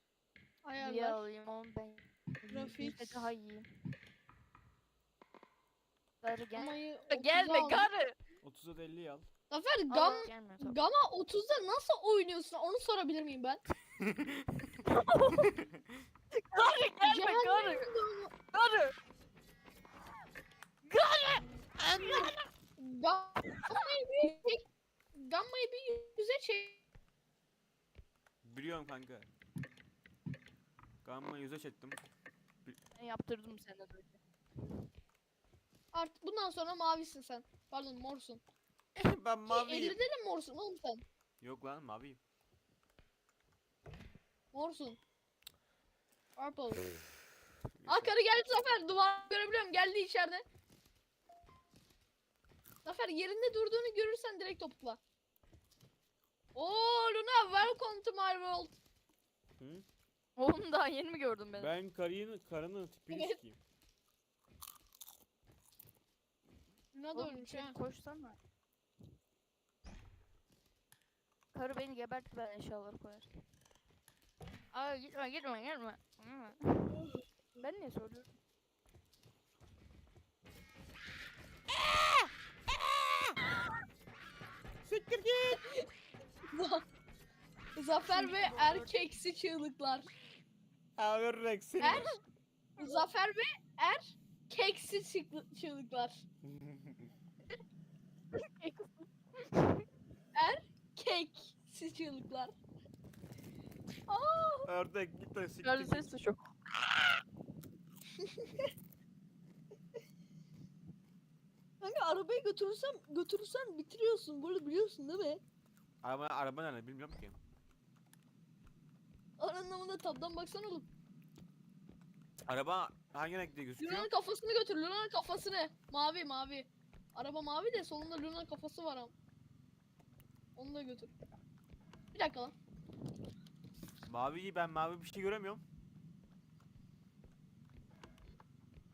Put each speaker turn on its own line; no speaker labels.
Niye
Ayarlar.
alayım oğlum ben?
Grafik.
Daha iyiyim. Karı gel.
Gamayı
Gelme
30'a al.
karı.
30'a da 50 al.
Zafer
Al,
gam
tabii.
Gama 30'da nasıl oynuyorsun? Onu sorabilir miyim ben?
Karı gelme
Cehennem
karı.
yolunu-
Karı.
Gamma'yı bir çek. Gamma'yı bir yüze çek.
Biliyorum kanka. Gamma 100'e çektim.
Ben yaptırdım senden önce.
Artık bundan sonra mavisin sen. Pardon morsun.
ben maviyim.
50'de de morsun oğlum sen.
Yok lan maviyim.
Morsun. Purple. Aa karı geldi Zafer. Duvar görebiliyorum. Geldi içeride. Zafer yerinde durduğunu görürsen direkt topukla. Oo Luna welcome to my world.
Hı?
Oğlum daha yeni mi gördün beni?
Ben karının karının tipini
Evet.
sikeyim.
Oğlum
ölmüş
içeri
ha.
koşsana. Karı beni gebert ben eşyaları koyar. Aa gitme gitme gitme. Gitme. ben niye söylüyorum?
Siktir git.
Zafer ve erkeksi çığlıklar.
Abi Rex'in.
Er, Zafer ve er keksi çığlık- çığlıklar. er keksi çığlıklar. Aa,
Ördek git de siktir git.
ses de şu.
kanka arabayı götürürsem götürürsen bitiriyorsun. Böyle biliyorsun değil mi?
Araba, araba nerede bilmiyorum ki.
Anlamında tabdan baksana oğlum.
Araba hangi renkte gözüküyor?
Luna'nın kafasını götür. Luna'nın kafasını. Mavi mavi. Araba mavi de solunda Luna'nın kafası var ama. Onu da götür. Bir dakika lan.
Mavi iyi ben mavi bir şey göremiyorum.